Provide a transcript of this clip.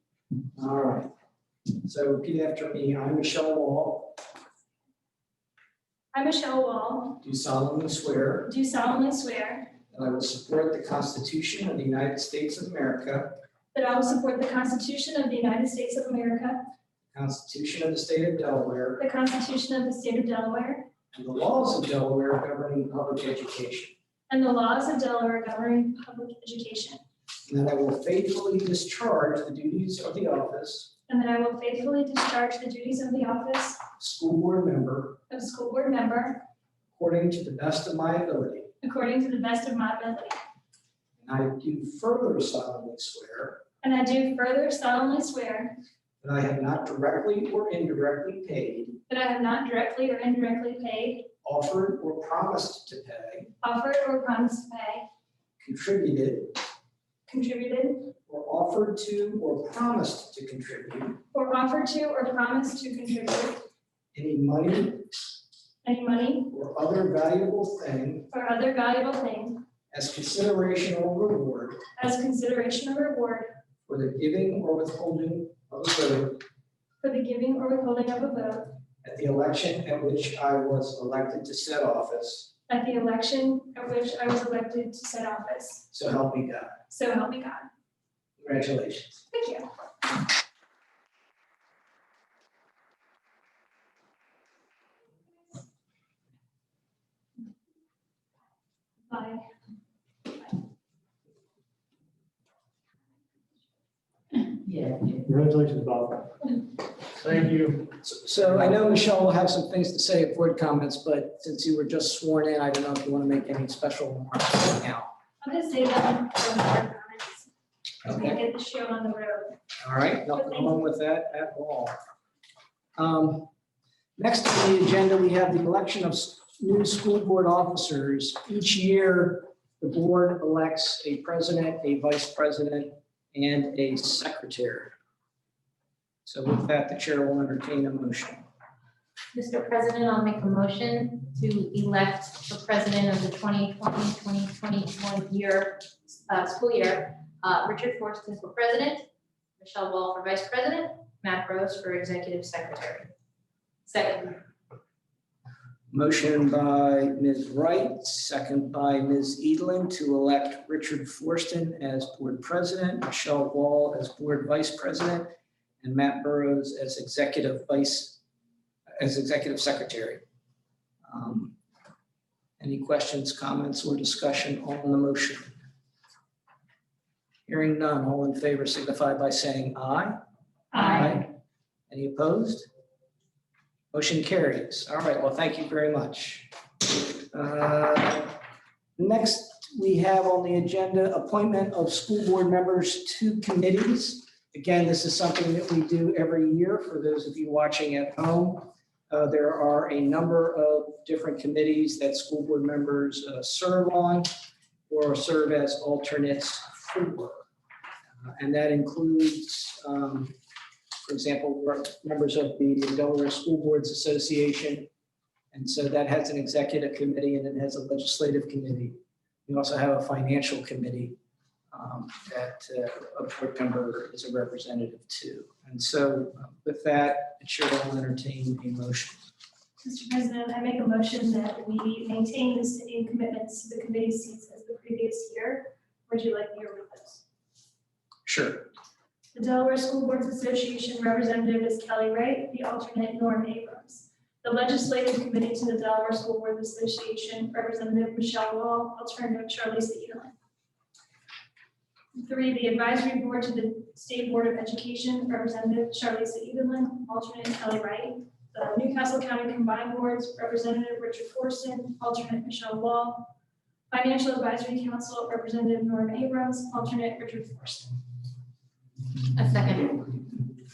All right. So repeat after me. I, Michelle Wall, I, Michelle Wall, do solemnly swear do solemnly swear that I will support the Constitution of the United States of America, that I will support the Constitution of the United States of America, the Constitution of the State of Delaware, the Constitution of the State of Delaware, and the laws of Delaware governing public education, and the laws of Delaware governing public education, and that I will faithfully discharge the duties of the office, and that I will faithfully discharge the duties of the office of school board member, of school board member according to the best of my ability. according to the best of my ability. And I do further solemnly swear And I do further solemnly swear that I have not directly or indirectly paid, that I have not directly or indirectly paid, offered or promised to pay, offered or promised to pay, contributed, contributed, or offered to or promised to contribute or offered to or promised to contribute any money any money or other valuable thing or other valuable thing as consideration or reward as consideration or reward for the giving or withholding of a vote for the giving or withholding of a vote at the election at which I was elected to said office, at the election at which I was elected to said office. so help me God. So help me God. Congratulations. Thank you. Bye. Yeah. Congratulations, Bob. Thank you. So- So I know Michelle will have some things to say at board comments, but since you were just sworn in, I don't know if you want to make any special remarks right now. I'm gonna save that one for more comments. I'm Okay. gonna get the show on the road. All right, nothing wrong with that at all. Um, Next on the agenda, we have the election of s- new school board officers. Each year, the board elects a president, a vice president, and a secretary. So with that, the chair will entertain a motion. Mr. President, I'll make a motion to elect the president of the 2020-2021 year, uh, school year, uh, Richard Forston for president, Michelle Wall for vice president, Matt Rose for executive secretary. Second. Motion by Ms. Wright, second by Ms. Edlin to elect Richard Forston as board president, Michelle Wall as board vice president, and Matt Burrows as executive vice, as executive secretary. Um, Any questions, comments, or discussion on the motion? Hearing none, all in favor signify by saying aye. Any opposed? Motion carries. All right, well, thank you very much. Uh, Next, we have on the agenda appointment of school board members to committees. Again, this is something that we do every year for those of you watching at home. Uh, There are a number of different committees that school board members uh, serve on or serve as alternates for. Uh, And that includes um, for example, we're members of the Delaware School Boards Association. And so that has an executive committee and it has a legislative committee. We also have a financial committee um, that uh, a board member is a representative to. And so uh, with that, the chair will entertain a motion. Mr. President, I make a motion that we maintain the city commitments to the committee seats as the previous year. Would you like me to read those? Sure. The Delaware School Boards Association representative is Kelly Wright, the alternate Norm Abrams. The Legislative Committee to the Delaware School Boards Association, Representative Michelle Wall, alternative Charlize Edelin. Three, the Advisory Board to the State Board of Education, Representative Charlize Edelin, alternate Kelly Wright. The Newcastle County Combined Boards, Representative Richard Forson, alternate Michelle Wall. Financial Advisory Council, Representative Norm Abrams, alternate Richard Forson. A second.